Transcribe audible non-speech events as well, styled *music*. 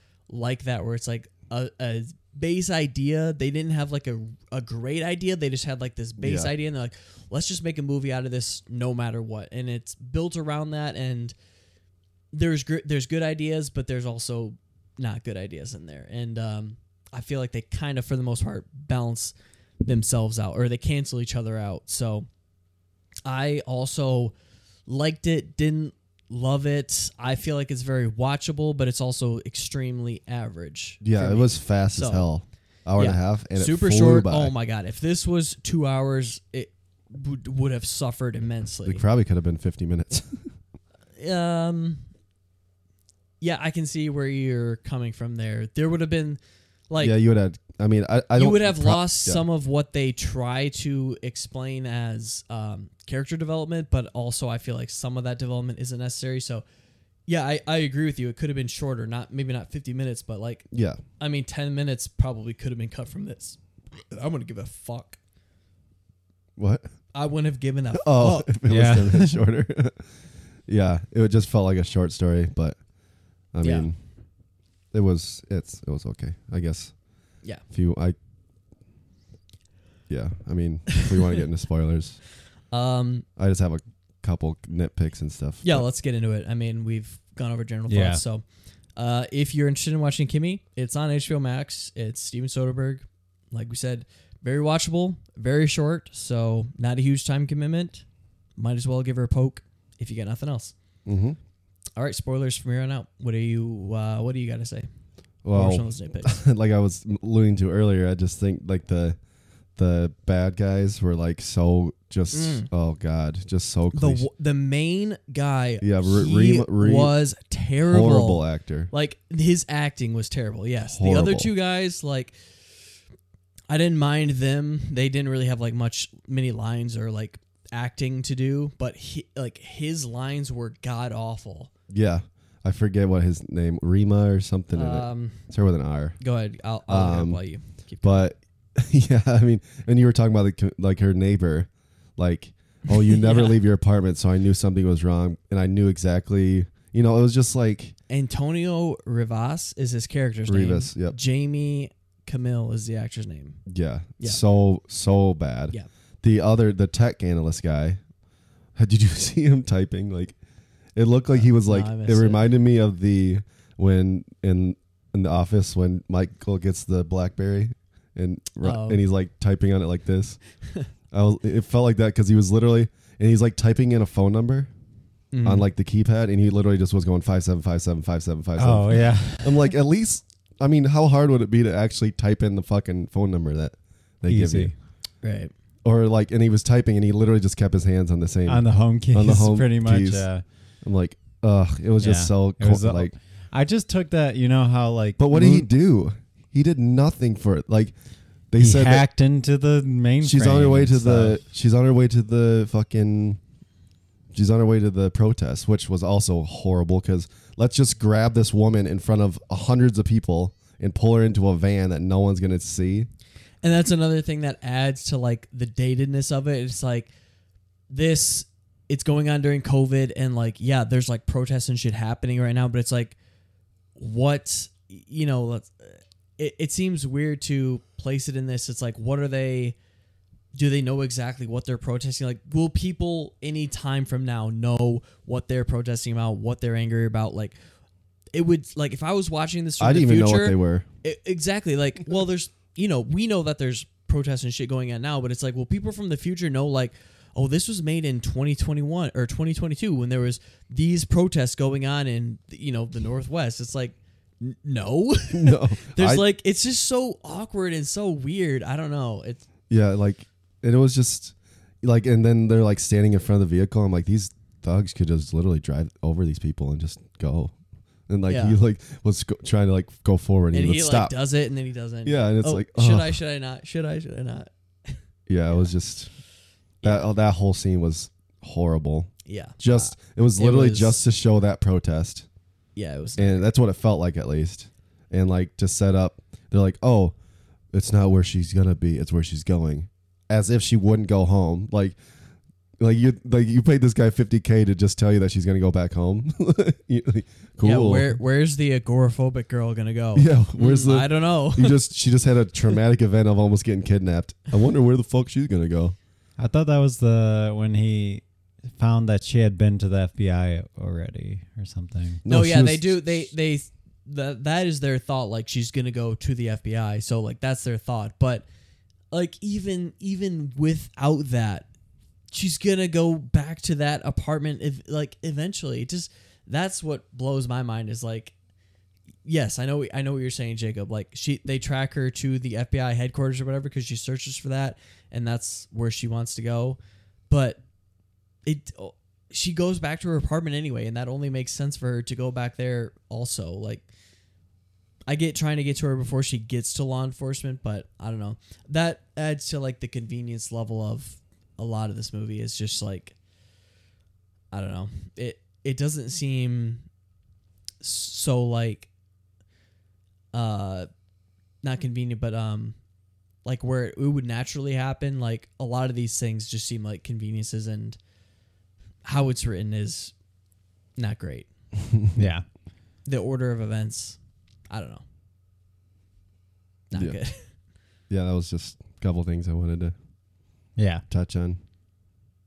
like that, where it's like a, a base idea. They didn't have like a, a great idea. They just had like this base Yeah. idea and they're like, let's just make a movie out of this no matter what. And it's built around that and there's gr- there's good ideas, but there's also not good ideas in there. And um, I feel like they kind of for the most part balance themselves out or they cancel each other out. So I also liked it, didn't love it. I feel like it's very watchable, but it's also extremely average. Yeah, for it me. was fast So, as hell. Hour and a yeah. half and super it flew short. By. Oh my god! If this was two hours, it would, would have suffered immensely. It probably could have been 50 minutes. *laughs* um yeah i can see where you're coming from there there would have been like yeah, you would have. I mean, I, I don't. you would have pro- lost yeah. some of what they try to explain as um, character development but also i feel like some of that development isn't necessary so yeah I, I agree with you it could have been shorter not maybe not 50 minutes but like Yeah, i mean 10 minutes probably could have been cut from this i'm gonna give a fuck what? *laughs* i wouldn't have given a Oh, fuck *laughs* if it Yeah. was still a bit shorter. *laughs* yeah, it would just felt like a short story, but I Yeah. mean, it was it's it was okay, I guess. Yeah. If you, I. Yeah, I mean, if we want to *laughs* get into spoilers, um I just have a couple nitpicks and stuff. Yeah, but let's get into it. I mean, we've gone over general Yeah. thoughts. So, uh, if you're interested in watching Kimmy, it's on HBO Max. It's Steven Soderbergh. Like we said, very watchable, very short. So, not a huge time commitment. Might as well give her a poke if you got nothing else. Mm-hmm. Mhm. All right, spoilers from here on out. What are you? Uh, what do you got to say? Or some well, of those nitpicks. *laughs* like I was alluding to earlier, I just think like the the bad guys were like so just Mm. oh god, just so *laughs* the cliche, w- the main guy. Yeah, R- he Reem- Reem- was terrible. horrible actor. Like his acting was terrible. Yes, the other Horrible. two guys, like I didn't mind them. They didn't really have like much many lines or like acting to do, but he, like his lines were god awful. Yeah, I forget what his name Rima or something. in it. Um, It's her with an R. go ahead. I'll, I'll look it up Um, while you keep. But *laughs* yeah, I mean, and you were talking about the, co- like her neighbor, like *laughs* oh, you never Yeah. leave your apartment, so I knew something was wrong, and I knew exactly. You know, it was just like Antonio Rivas is his character's Rivas, name. yep. Jamie Camille is the actor's name. yeah, Yeah. so so bad. Yeah. The other, the tech analyst guy, did you see him typing? Like, it looked like he was No, like. I it missed it. reminded me of the when in in the office when Michael gets the BlackBerry and ru- Oh. and he's like typing on it like this. I was, it felt like that because he was literally and he's like typing in a phone number on like the keypad and he literally just was going five seven five seven five seven five seven. Oh yeah. I'm like at least I mean how hard would it be to actually type in the fucking phone number that they Easy. give you Right. or like and he was typing and he literally just kept his hands on the same. On the home keys, On the home *laughs* pretty much. keys. Yeah. I'm like ugh, it was Yeah. just so It was co- a- like. I just took that. You know how like. But what did he Moon- do? He did nothing for it. Like they He said that- hacked into the main. She's on her way to the. She's on her way to the fucking. She's on her way to the protest, which was also horrible. Because let's just grab this woman in front of hundreds of people and pull her into a van that no one's gonna see. And that's another thing that adds to like the datedness of it. It's like this it's going on during COVID and like yeah, there's like protests and shit happening right now, but it's like what you know, let's- it, it seems weird to place it in this. It's like what are they do they know exactly what they're protesting? Like, will people any time from now know what they're protesting about, what they're angry about? Like, it would like if I was watching this. from I didn't the even know what future, they were. I- E, exactly. *laughs* Like, well, there's, you know, we know that there's protests and shit going on now, but it's like, well, people from the future know, like, oh, this was made in 2021 or 2022 when there was these protests going on in, you know, the Northwest. It's like, n- *laughs* no, *laughs* No, there's I- like, it's just so awkward and so weird. I don't know. It's yeah, like and it was just like, and then they're like standing in front of the vehicle. I'm like, these thugs could just literally drive over these people and just go. And like he Yeah. like was go- trying to like go forward, and, and he he would like stop. does it and then he doesn't. Yeah, and it's Oh, like, should ugh. I? Should I not? Should I? Should I not? yeah, it was just that oh, that whole scene was horrible. Yeah. Just it was literally was- just to show that protest, Yeah. It was. and that's what it felt like at least. And like to set up, they're like, "Oh, it's not where she's gonna be; it's where she's going," as if she wouldn't go home. Like Like you, like you paid this guy fifty k to just tell you that she's gonna go back home. *laughs* You- like, cool. Yeah, where where's the agoraphobic girl gonna go? *laughs* Yeah, where's Mm, the- I don't *laughs* know. you just she just had a traumatic event of almost getting kidnapped. I wonder where the fuck she's gonna go. I thought that was the when he found that she had been to the FBI already *laughs* or something. No, she yeah, was- they do. They they that that is their thought. Like she's gonna go to the FBI, so like that's their thought. But like even even without that, she's gonna go back to that apartment. If like eventually, It just that's what blows my mind is like. Yes, I know. I know what you're saying, Jacob. Like she, they track her to the FBI headquarters or whatever because she searches for that, and that's where she wants to go. But it she goes back to her apartment anyway and that only makes sense for her to go back there also like i get trying to get to her before she gets to law enforcement but i don't know that adds to like the convenience level of a lot of this movie is just like i don't know it it doesn't seem so like uh not convenient but um like where it would naturally happen like a lot of these things just seem like conveniences and how it's written is not great. Yeah. The order of events, I don't know. Not Yeah. good. *laughs* Yeah, that was just a couple things I wanted to Yeah. touch on.